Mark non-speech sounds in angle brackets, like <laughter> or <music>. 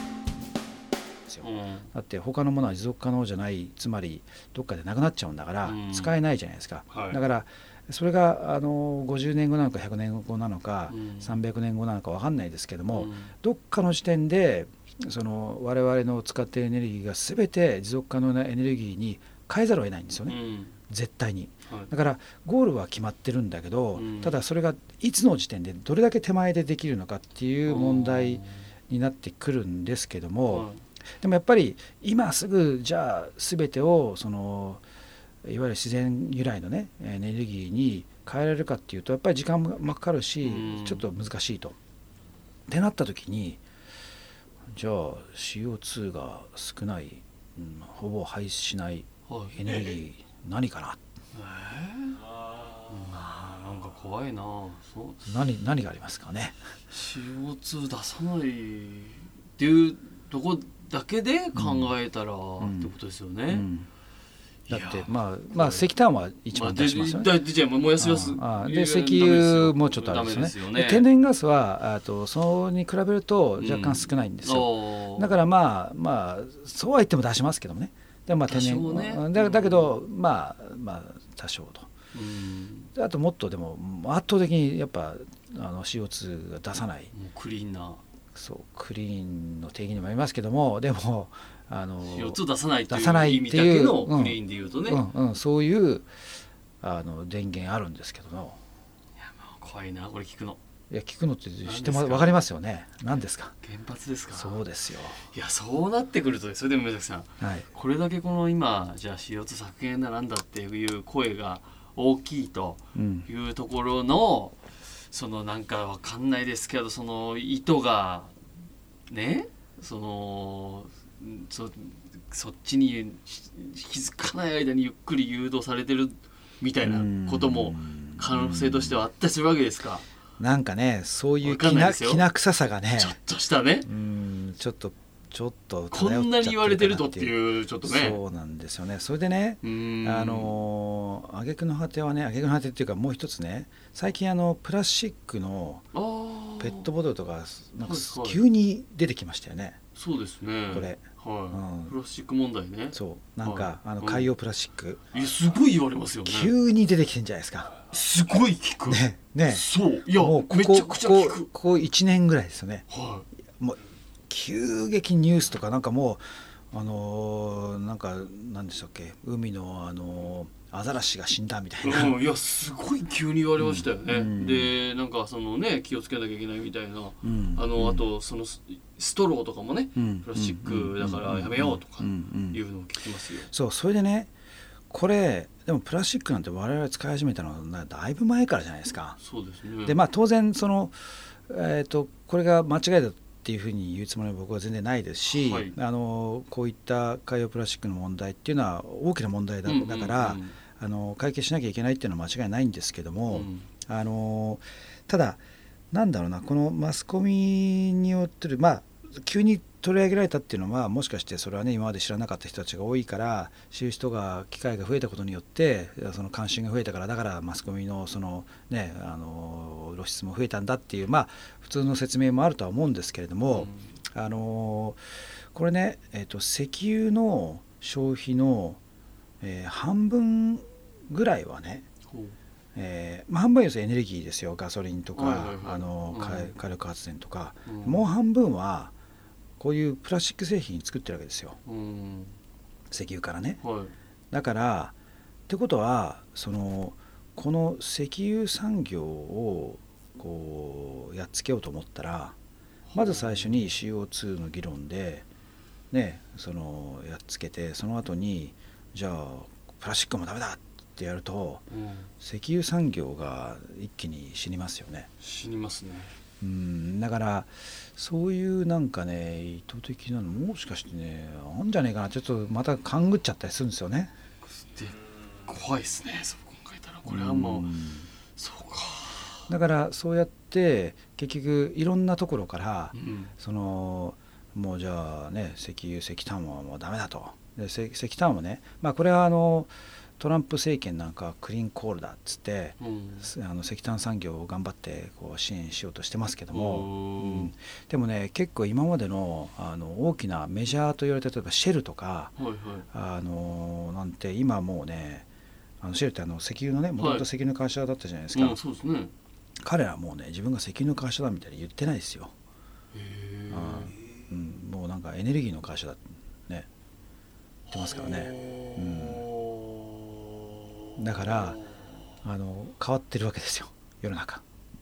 だって他のものは持続可能じゃないつまりどっかでなくなっちゃうんだからうん使えないじゃないですか、はいだからそれがあの50年後なのか100年後なのか、うん300年後なのか分かんないですけども、うんどっかの時点でその我々の使っているエネルギーが全て持続可能なエネルギーに変えざるを得ないんですようね、ん絶対に。はいだからゴールは決まってるんだけど、うんただそれがいつの時点でどれだけ手前でできるのかっていう問題になってくるんですけども、はいでもやっぱり今すぐじゃあ全てをそのいわゆる自然由来のねエネルギーに変えられるかっていうとやっぱり時間もかかるしうんちょっと難しいと。ってなった時にじゃあ CO2 が少ない、うんほぼ排出しないはいエネルギー何かなあーなんか怖いなそう何何がありますかね CO2 出さないっていうとこだけで考えたら、んってことですよね、うんだっいてやまあまあ石炭は一まあ番で出しますよねだ出ちゃう燃やすやすああいでや石ダメです油よもちょっとあるんですよダねメで天然ガスはあとそれに比べると若干少ないんですよ、よだらからまあまあそうは言っても出しますけどもねでまあ天然多少ねうんだだけどまあまあ多少とうんであともっとでも圧倒的にやっぱあの CO2 が出さないもうクリーンなそうクリーンの定義にもありますけどもでもあの CO2 出さないと出さないいうっ意て味いうだけのうんクリーンで言うとね、うんうん、そういうあの電源あるんですけども怖いなこれ聞くのいや聞くのって知って何ですもか分かりますよね何ですか原発ですかそうですよいやそうなってくるとそれでも宮崎さんはいこれだけこの今じゃあ CO2 削減だなんだっていう声が大きいと <laughs> うんいうところのそのなんかわかんないですけどその意図がねそのんそそっちにし気づかない間にゆっくり誘導されてるみたいなことも可能性としてはあったりするわけですかなんかねそういうわかきんないなですよきな臭さがねちょっとしたねうんちょっとちょっとこんなに言われてるとってういうちょっとねそうなんですよねそれでねうーんあのー挙句の果てはね挙句の果てっていうかもう一つね最近あのプラスチックのあーペットボトルとかなんかはいはい急に出てきましたよねそうですねこれはい、うんプラスチック問題ねそうなんか、はいあのうん海洋プラスチック、いやすごい言われますよね急に出てきてんじゃないですかすごい聞くねねそういやもうこめこちゃくちゃ聞ここくここ1年ぐらいですよねはもう急激にニュースとかなんかもうあのーなんか何でしたっけ海のあのーアザラシが死んだみたいい、な、うん、いやすごい急に言われましたよね、うんでなんかそのね気をつけなきゃいけないみたいなうんあうんのあとそのスストローとかもねうんプラスチックだからやめようとかんんいうのを聞きますよそうそれでねこれでもプラスチックなんて我々使い始めたのはなだいぶ前からじゃないですか。そうですねでまあ当然その、えー、とこれが間違いだっていうふうに言うつもりは僕は全然ないですし、はいあのこういった海洋プラスチックの問題っていうのは大きな問題だ,、うんだから、うんあの解決しなきゃいけないっていうのは間違いないんですけどうも、んあのただなんだろうなこのマスコミによってるまあ急に取り上げられたっていうのはもしかしてそれはね今まで知らなかった人たちが多いから知る人が機会が増えたことによってその関心が増えたからだからマスコミのそのねあの露出も増えたんだっていうまあ普通の説明もあるとは思うんですけれども、あのこれね、えっと石油の消費の、えー半分ぐらいはね、ほうえーまあ、半分は要するにエネルギーですよガソリンとか、はいはいはいあのうん火火力発電とか、うんもう半分はこういうプラスチック製品作ってるわけですようん石油からねはいだからってことはそのこの石油産業をこうやっつけようと思ったらまず最初に CO2 の議論で、ね、そのやっつけてその後にじゃあプラスチックもダメだってやるとうん石油産業が一気に死にますよね。死にますねうんだからそういうなんかね意図的なのもしかしてねあんじゃねえかなちょっとまた勘ぐっちゃったりするんですよね。で怖いですねそう考えたらこれはもううんそうかだからそうやって結局いろんなところから、うんそのもうじゃあね石油石炭はもうダメだとで石石炭もね、まあ、これはあのトランプ政権なんかはクリーンコールだっつってうんすあの石炭産業を頑張ってこう支援しようとしてますけども、うもんでもね結構今までのあの大きなメジャーと言われた例えばシェルとかはいはいあのなんて今もうねあのシェルってあの石油のねもともと石油の会社だったじゃないですか、うんそうですね彼らはもうね自分が石油の会社だみたいに言ってないですよ、へーうん、もうなんかエネルギーの会社だってね言ってますからねうんだからあの変わってるわけですよ世の中